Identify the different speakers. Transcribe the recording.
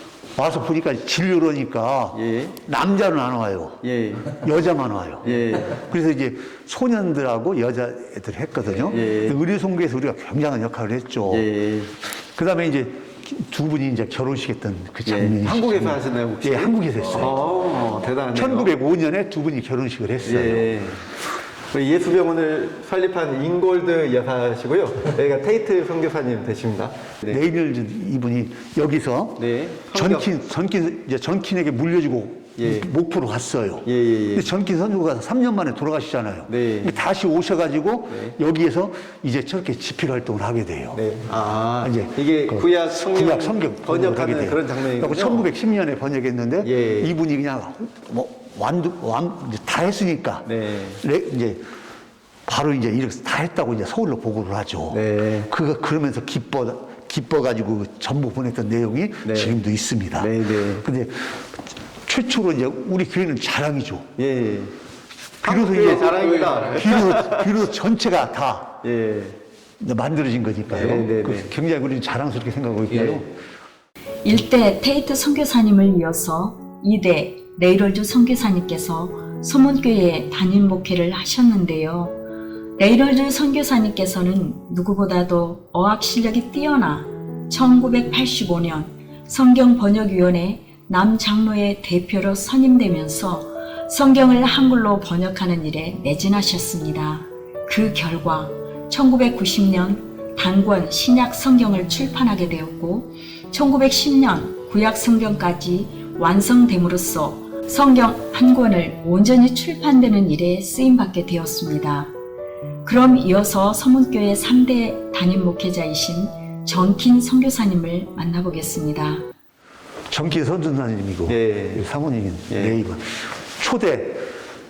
Speaker 1: 와서 보니까 진료로니까
Speaker 2: 예.
Speaker 1: 남자는 안 와요.
Speaker 2: 예.
Speaker 1: 여자만 와요.
Speaker 2: 예.
Speaker 1: 그래서 이제 소년들하고 여자애들 했거든요.
Speaker 2: 예.
Speaker 1: 의료송교에서 우리가 굉장한 역할을 했죠.
Speaker 2: 예.
Speaker 1: 그 다음에 이제 두 분이 이제 결혼식했던 그 장면이.
Speaker 2: 예. 한국에서. 하셨나요, 혹시?
Speaker 1: 예, 한국에서 했어요.
Speaker 2: 어, 대단하네요.
Speaker 1: 1905년에 두 분이 결혼식을 했어요.
Speaker 2: 예. 그 예수병원을 설립한 인골드 여사시고요. 여기가 테이트 선교사님 되십니다. 네.
Speaker 1: 레이널즈 이분이 여기서
Speaker 2: 네.
Speaker 1: 전킨, 전킨, 이제 전킨에게 물려주고
Speaker 2: 예.
Speaker 1: 목포로 갔어요.
Speaker 2: 예, 예, 예.
Speaker 1: 근데 전킨 선교가 3년 만에 돌아가시잖아요.
Speaker 2: 네.
Speaker 1: 근데 다시 오셔가지고
Speaker 2: 네.
Speaker 1: 여기에서 이제 저렇게 집필 활동을 하게 돼요.
Speaker 2: 네. 아,
Speaker 1: 이제
Speaker 2: 이게
Speaker 1: 그
Speaker 2: 구약 성경,
Speaker 1: 구약 성경
Speaker 2: 번역하는 그런 장면이군요.
Speaker 1: 1910년에 번역했는데
Speaker 2: 예.
Speaker 1: 이분이 그냥 뭐 완두 완 이제 다 했으니까
Speaker 2: 네.
Speaker 1: 레- 이제 바로 이제 이렇게 다 했다고 이제 서울로 보고를 하죠.
Speaker 2: 네.
Speaker 1: 그거 그러면서 기뻐 기뻐 가지고 전부 보냈던 내용이
Speaker 2: 네.
Speaker 1: 지금도 있습니다.
Speaker 2: 네, 네.
Speaker 1: 근데 최초로 이제 우리 교회는 자랑이죠.
Speaker 2: 예.
Speaker 1: 비로소
Speaker 2: 한국교회
Speaker 1: 이제
Speaker 2: 자랑입니다.
Speaker 1: 비로소, 비로소 전체가 다
Speaker 2: 예.
Speaker 1: 이제 만들어진 거니까요.
Speaker 2: 네, 네,
Speaker 1: 그
Speaker 2: 네.
Speaker 1: 굉장히 우리는 자랑스럽게 생각하고 있고요.
Speaker 2: 예.
Speaker 3: 일대 테이트 선교사님을 이어서 이대 레이럴즈 선교사님께서 소문교회 담임 목회를 하셨는데요. 레이럴즈 선교사님께서는 누구보다도 어학 실력이 뛰어나 1985년 성경 번역위원회 남장로의 대표로 선임되면서 성경을 한글로 번역하는 일에 매진하셨습니다. 그 결과 1990년 단권 신약 성경을 출판하게 되었고 1910년 구약 성경까지 완성됨으로써 성경 한 권을 온전히 출판되는 일에 쓰임받게 되었습니다. 그럼 이어서 서문교회 3대 담임 목회자이신 정킨 선교사님을 만나보겠습니다.
Speaker 1: 정기 선전사님이고
Speaker 2: 예.
Speaker 1: 사모님인
Speaker 2: 예.
Speaker 1: 네이버 초대